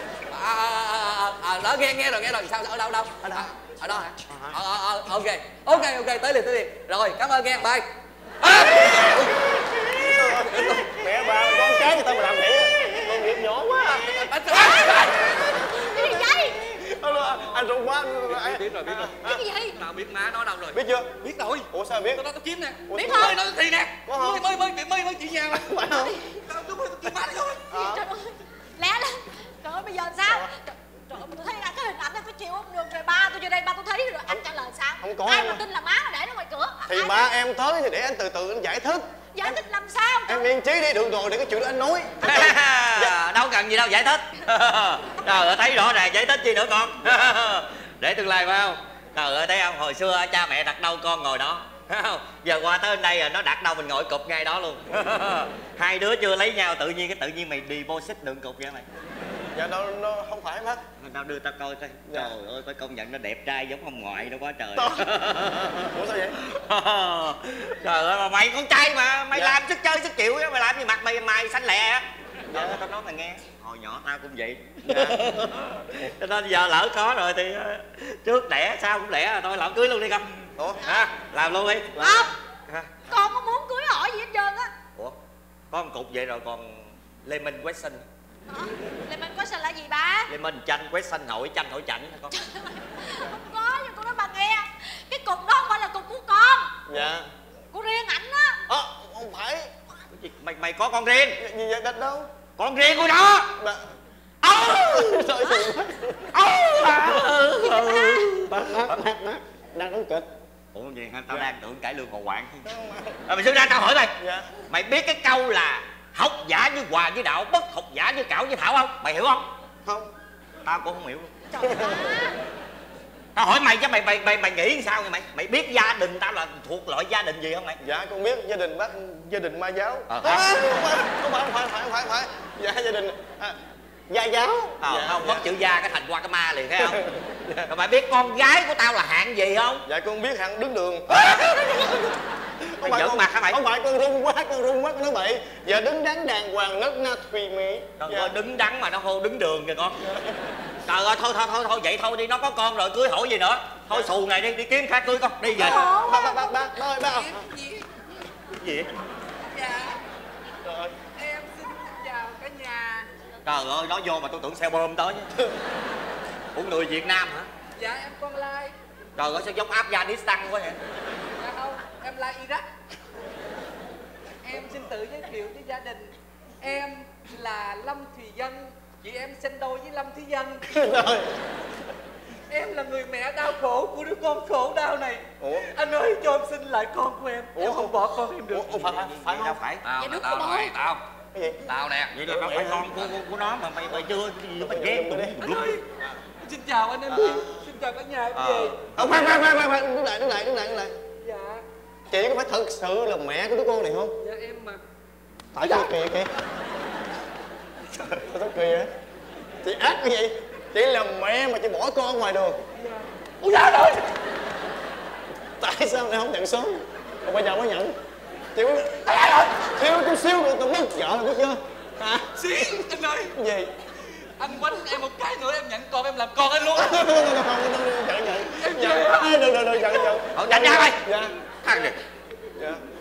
à, à, à, à, đó nghe nghe rồi nghe rồi sao ở đâu đâu ở đâu ở đó hả ờ ờ ờ ok ok ok tới liền tới liền rồi cảm ơn nghe bye à, mẹ bà con cái người ta mà làm vậy con nghĩ em nhỏ quá Anh cái gì vậy Alo, anh run quá. Anh biết rồi biết rồi. Cái gì vậy? Tao biết má nó đâu rồi? Biết chưa? Biết rồi. Ủa sao biết? Tao nói tao kiếm nè. Ủa, biết rồi nói thì nè. Có không? mới mới mới mới mới chị nhà phải không? Tao đúng rồi tao kiếm má nó rồi trời ơi lẽ lên. Trời ơi bây giờ sao? Trời, trời ơi tôi thấy anh cái hình ảnh này tôi chịu không được rồi. Ba tôi vô đây ba tôi thấy rồi. Anh trả lời sao? không có ai mà ơi. tin là má nó để nó ngoài cửa? Thì ba em tới thì để anh từ từ anh giải thích giải thích làm sao? Em yên trí đi được rồi để cái chuyện đó anh nói. Đâu cần gì đâu giải thích. Trời ơi thấy rõ ràng giải thích chi nữa con. Để tương lai phải không? Trời ơi thấy không? Hồi xưa cha mẹ đặt đâu con ngồi đó. Giờ qua tới đây rồi nó đặt đâu mình ngồi cụp ngay đó luôn. Hai đứa chưa lấy nhau tự nhiên cái tự nhiên mày deposit đường cục vậy mày dạ đâu nó không phải bác tao đưa tao coi coi. Dạ. trời ơi phải công nhận nó đẹp trai giống ông ngoại đó quá trời. Ủa sao vậy? Trời ơi mà mày con trai mà mày Dạ. làm sức chơi sức chịu á mày làm gì mặt mày mày xanh lẹ á. Dạ. tao nói mày nghe hồi nhỏ tao cũng vậy. Cho nên giờ lỡ có rồi thì ờ, trước đẻ sau cũng đẻ thôi làm cưới luôn đi con. Ủa? Ha làm luôn đi. Không Ha. con có muốn cưới hỏi gì hết trơn á. Ủa? Có một cục vậy rồi còn lemon question Hả? Là mình có sao là gì ba? Lemon chanh question hỏi chanh hỏi chảnh hả con? Không có nhưng con nói bà nghe. Cái cục đó không phải là cục của con. Dạ. Của riêng ảnh á. Ơ không phải. Mày mày có con riêng. Gì vậy đất đâu? Con riêng của nó. Bà. Âu! trời ơi. Bác bác đang đóng kịch ủa gì hả? Tao đang tưởng cải lương còn quạng à, mày xưa ra tao hỏi mày. Dạ. Mày biết cái câu là học giả với hòa với đạo bất học giả với cảo với thảo không? Mày hiểu không? Không. Tao cũng không hiểu Trời tao hỏi mày chứ mày mày mày mày nghĩ sao vậy mày? Mày biết gia đình tao là thuộc loại gia đình gì không mày? Dạ con biết gia đình bác gia đình ma giáo. À, phải không phải không phải không phải không phải, không phải. dạ gia đình à, gia giáo ờ dạ, không dạ. mất chữ gia cái thành qua cái ma liền thấy không? Rồi mày biết con gái của tao là hạng gì không? Dạ con biết hẳn đứng đường. Mày phải con- mặt hả mày? không phải con run quá con run quá con nói bậy dạ đứng đắn đàng hoàng nấc na thùy mỹ Trời dạ. ơi đứng đắn mà nó hô đứng đường kìa con. Trời ơi thôi thôi thôi thôi vậy thôi đi nó có con rồi cưới hỏi gì nữa. Thôi xù này đi đi kiếm khác cưới con đi về. Bác bác bác bác ơi. Cái gì? vậy? Trời ơi nó vô mà tôi tưởng xe bơm tới chứ Ủa người Việt Nam hả? dạ em con lai. Trời ơi sao giống Afghanistan quá vậy? Dạ không em lai iraq. Em xin tự giới thiệu với gia đình. Em là lâm thùy dân. Chị em sinh đôi với lâm thúy dân. Trời. em là người mẹ đau khổ của đứa con khổ đau này. Ủa? Anh ơi cho em xin lại con của em. Ủa, em không bỏ con em được. Ủa, ủa phải phải phải phải Dạ, rồi. rồi tao cái gì? Tao nè. Vậy là phải con của, của, của nó mà mày mày chưa cái gì mà ghen anh ơi xin chào anh em đi. Xin chào cả nhà em Ờ. về không phải phải phải phải phải đứng lại đứng lại đứng lại đứng lại. Dạ. Chị có phải thật sự là mẹ của đứa con này không? Dạ em mà. Tại sao kỳ kìa? Sao sao kỳ vậy chị ác cái gì chị là mẹ mà chị bỏ con ngoài đường. Dạ. Rồi tại sao lại không nhận sớm còn bây giờ mới nhận chị có thiếu chút xíu nữa tôi mất vợ rồi biết chưa hả? Xí anh ơi. Cái gì? Anh quánh em một cái nữa em nhận con em làm con anh luôn. Không không không không không giận giận giận đừng đừng đừng giận giận Thôi tránh ra mày dạ Thằng này. Dạ.